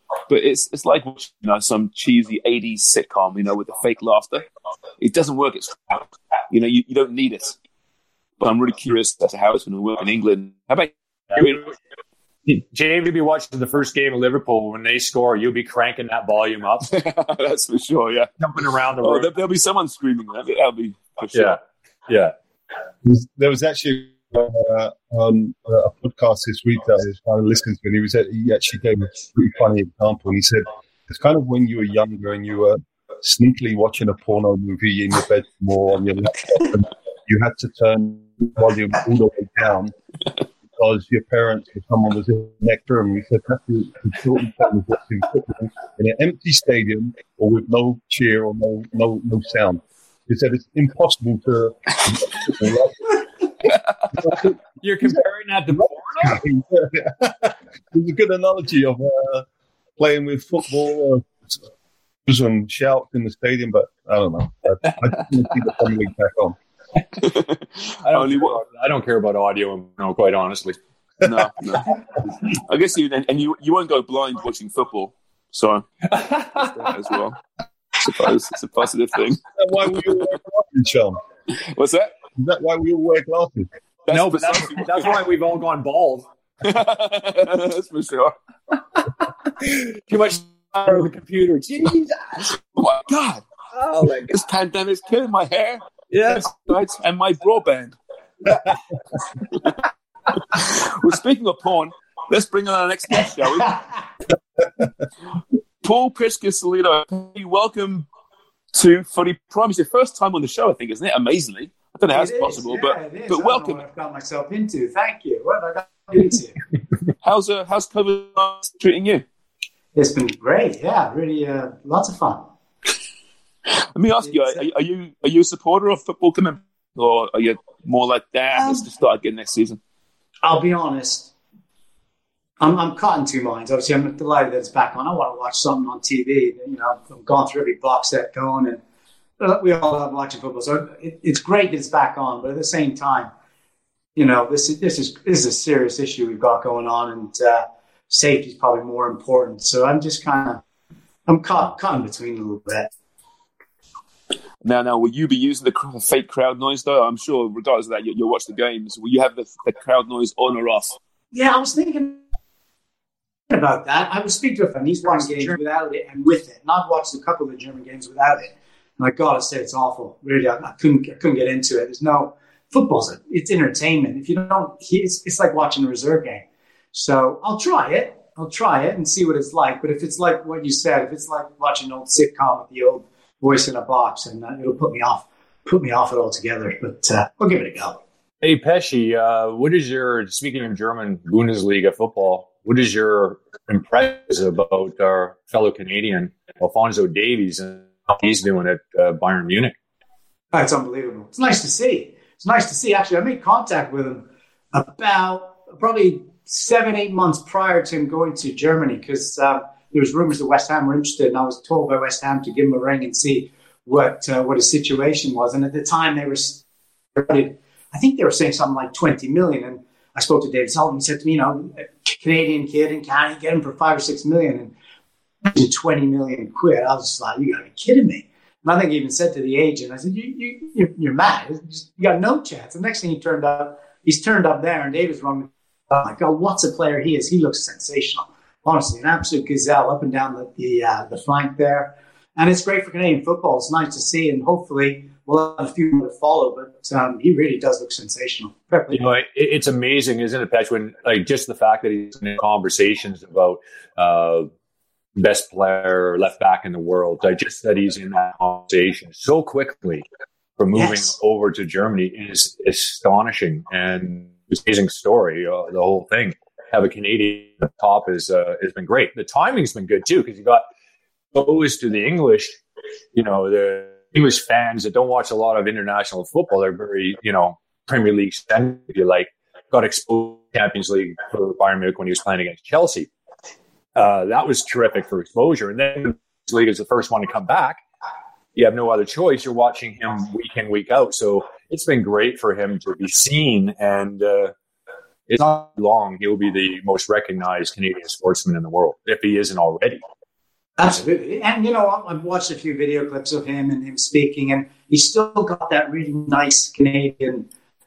But it's it's like watching, you know some cheesy '80s sitcom, you know, with the fake laughter. It doesn't work. It's you know you, you don't need it. But I'm really curious as to how it's going to work in England. How about James, you'll be watching the first game of Liverpool when they score. You'll be cranking that volume up, That's for sure. Yeah. jumping around the Oh, room. there, there'll be someone screaming. That'll be, that'll be for sure. Yeah, yeah. There was actually uh, on a podcast this week that I was kind of listening to, and he was he actually gave a pretty funny example. He said it's kind of when you were younger and you were sneakily watching a porno movie in your bedroom or on your laptop, and you had to turn the volume all the way down because your parents or someone was in the next room. He said that's the important watching football in an empty stadium or with no cheer or no no no sound. He said it's impossible to. You're comparing that to porno? it's a good analogy of uh, playing with football or some shouts in the stadium, but I don't know. I, I just want to see the Premier League back on. I don't, care about, I don't care about audio, no, quite honestly. no, no. I guess you and, and you you won't go blind watching football, so as well. I suppose it's a positive thing. Why we all wear glasses, Sean? What's that? Is that why we all wear glasses? That's no, but that's, that's why we've all gone bald. that's for sure. Too much time on the computer. Jesus. Oh my god, Oh my god. this pandemic's killing my hair, Yes. right, and my broadband. well, speaking of porn, let's bring on our next guest, shall we? Paul Prisca welcome to Footy Prime. It's your first time on the show, I think, isn't it? Amazingly. I don't know how it's It is, possible, yeah, but it is. I but don't know welcome. What I've got myself into. Thank you. What have I got into? How's uh, how's COVID treating you? it's been great. Yeah, really, uh, lots of fun. Let me ask you: are, uh, are you are you a supporter of football coming, or are you more like, "Damn, let's Um, just start again next season"? I'll be honest. I'm, I'm caught in two minds. Obviously, I'm delighted that it's back on. I want to watch something on TV. You know, I've gone through every box set going, and we all love watching football. So it, it's great that it's back on. But at the same time, you know, this is this is this is a serious issue we've got going on, and uh, safety is probably more important. So I'm just kind of I'm caught caught in between a little bit. Now, now, will you be using the fake crowd noise though? I'm sure, regardless of that, you, you'll watch the games. Will you have the, the crowd noise on or off? Yeah, I was thinking about that. I was speak to a friend. He's watched games without it and with it. And I've watched a couple of the German games without it. And I gotta say, it's awful. Really, I, I couldn't, I couldn't get into it. There's no football's. A, it's entertainment. If you don't, it's, it's like watching a reserve game. So I'll try it. I'll try it and see what it's like. But if it's like what you said, if it's like watching an old sitcom with the old voice in a box, and uh, it'll put me off, put me off it altogether. But uh, I'll give it a go. Hey Pesci, uh, what is your speaking of German Bundesliga football? What is your impression about our fellow Canadian Alfonso Davies and he's doing at uh, Bayern Munich? Oh, it's unbelievable. It's nice to see. It's nice to see. Actually, I made contact with him about probably seven, eight months prior to him going to Germany because uh, there was rumors that West Ham were interested, and I was told by West Ham to give him a ring and see what uh, what his situation was. And at the time, they were, started, I think they were saying something like twenty million. And I spoke to David Sullivan. He said to me, you know, Canadian kid in Canada, get him for five or six million, and twenty million quid. I was just like, you got to be kidding me. And I think he even said to the agent, I said, you, you, you're, mad. You got no chance. The next thing he turned up, he's turned up there, and David's wrong. Oh my God, what's a player he is? He looks sensational. Honestly, an absolute gazelle up and down the the, uh, the flank there. And it's great for Canadian football. It's nice to see, and hopefully we'll have a few more to follow. But um, he really does look sensational. You know, it, it's amazing, isn't it, Petch? When like just the fact that he's in conversations about uh, best player or left back in the world, like just that he's in that conversation so quickly from moving Yes. over to Germany is astonishing and amazing story. Uh, the whole thing. Have a Canadian at the top is uh, has been great. The timing's been good too because you got exposed to the English. You know the English fans that don't watch a lot of international football. They're very you know Premier League standard, you like, got exposed to Champions League for Bayern Munich when he was playing against Chelsea. Uh, that was terrific for exposure. And then the league is the first one to come back. You have no other choice. You're watching him week in, week out. So it's been great for him to be seen. And uh, it's not long. He'll be the most recognized Canadian sportsman in the world, if he isn't already. Absolutely. And, you know, I've watched a few video clips of him and him speaking, and he's still got that really nice Canadian